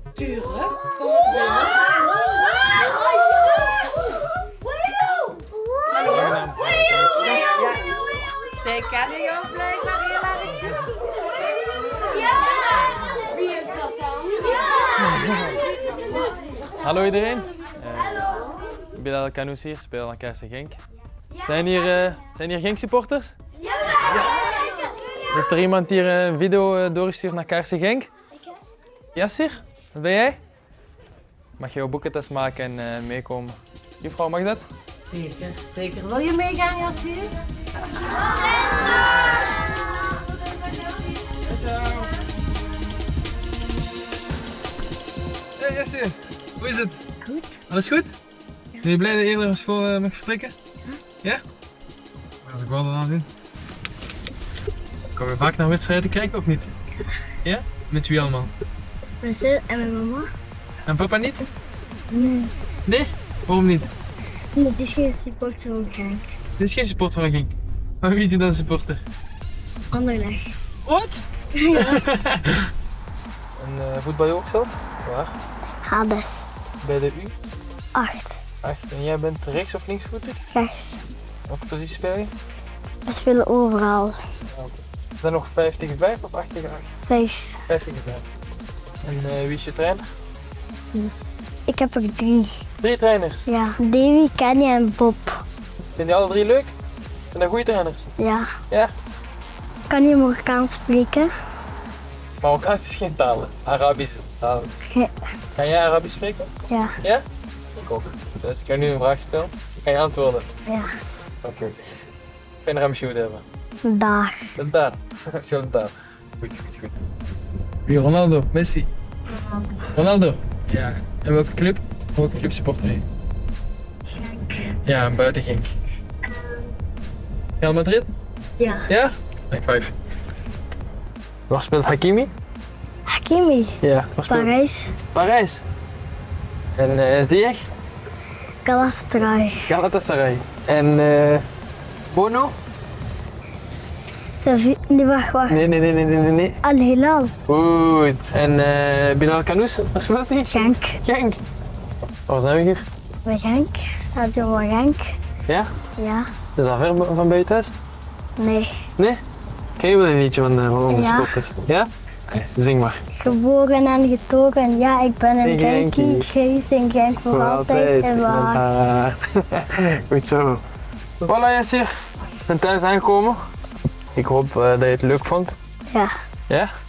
Tuurlijk. Kom op Zij kennen jou blijkbaar heel erg goed. Ja! Wie is dat dan? Ja! Hallo iedereen. Hallo. Ik ben Al Canoes hier, speel aan Kersen Genk. Zijn hier, eh, zijn hier Genk supporters? Ja! Heeft er iemand hier een video eh, doorgestuurd naar Kaarsen Genk? Yassir, dat ben jij? Mag je jouw boekentest maken en eh, meekomen? Juffrouw, mag dat? Zeker, zeker. Wil je meegaan, Jassie? Hey Yassir, hoe is het? Goed. Alles goed? Ben je blij dat je eerder van school eh, mag vertrekken? Ja? Als ik wel dan aan doen. Kom je vaak naar wedstrijden kijken of niet? Ja? Met wie allemaal? Mijn zus en mijn mama. En papa niet? Nee. Nee? Waarom niet? Het is geen supporter van Genk. Dit is geen supporter van Genk. Maar wie is die dan supporter? Anderleg. Wat? en uh, voetbal je ook zelf? Waar? Hades. Bij de U? 8. 8. En jij bent rechts of linksvoetig? Rechts. Welke positie speel je? We spelen overal. Is dat nog 5 tegen 5 of 8 tegen 8? 5. 5 tegen 5. En uh, wie is je trainer? Ik heb er drie. Drie trainers. Ja. Davy, Kenny en Bob. Vind je alle drie leuk? Zijn dat goede trainers? Ja. Ja. Kan je Marokkaans spreken? Marokkaans is geen talen. Arabisch is taal. Ja. Kan jij Arabisch spreken? Ja. Ja? Ik ook. Dus ik kan nu een vraag stellen. Kan je antwoorden? Ja. Oké. Okay. Fijn dat je hebben. Daar. Daar. Daar. Goed, goed, goed. Wie? Ronaldo? Messi? Ronaldo? Ja. En welke club? Welke club supporter je? Genk. Ja, buiten Genk. Real Madrid? Ja. Ja? High five. Waar speelt Hakimi? Hakimi. Ja. Parijs. Parijs. En uh, Ziyech? Galatasaray. Galatasaray. En uh, Bono? Nee, wacht, wacht. Nee, nee, nee, nee, nee, nee. Al Hilal. Goed. En uh, Bilal Canoes, waar speelt hij? Genk. Genk. Waar zijn we hier? Bij Genk. Stadion van Genk. Ja? Ja. Is dat ver van bij je thuis? Nee. Nee? Ken je wel een liedje van, uh, van onze ja. sporters? Ja? Zing maar. Geboren en getogen, ja, ik ben een Genkie. Geest in Genk voor, voor altijd en waar. Goed zo. Voilà Yassir, we zijn thuis aangekomen. Ik hoop uh, dat je het leuk vond. Ja. Ja?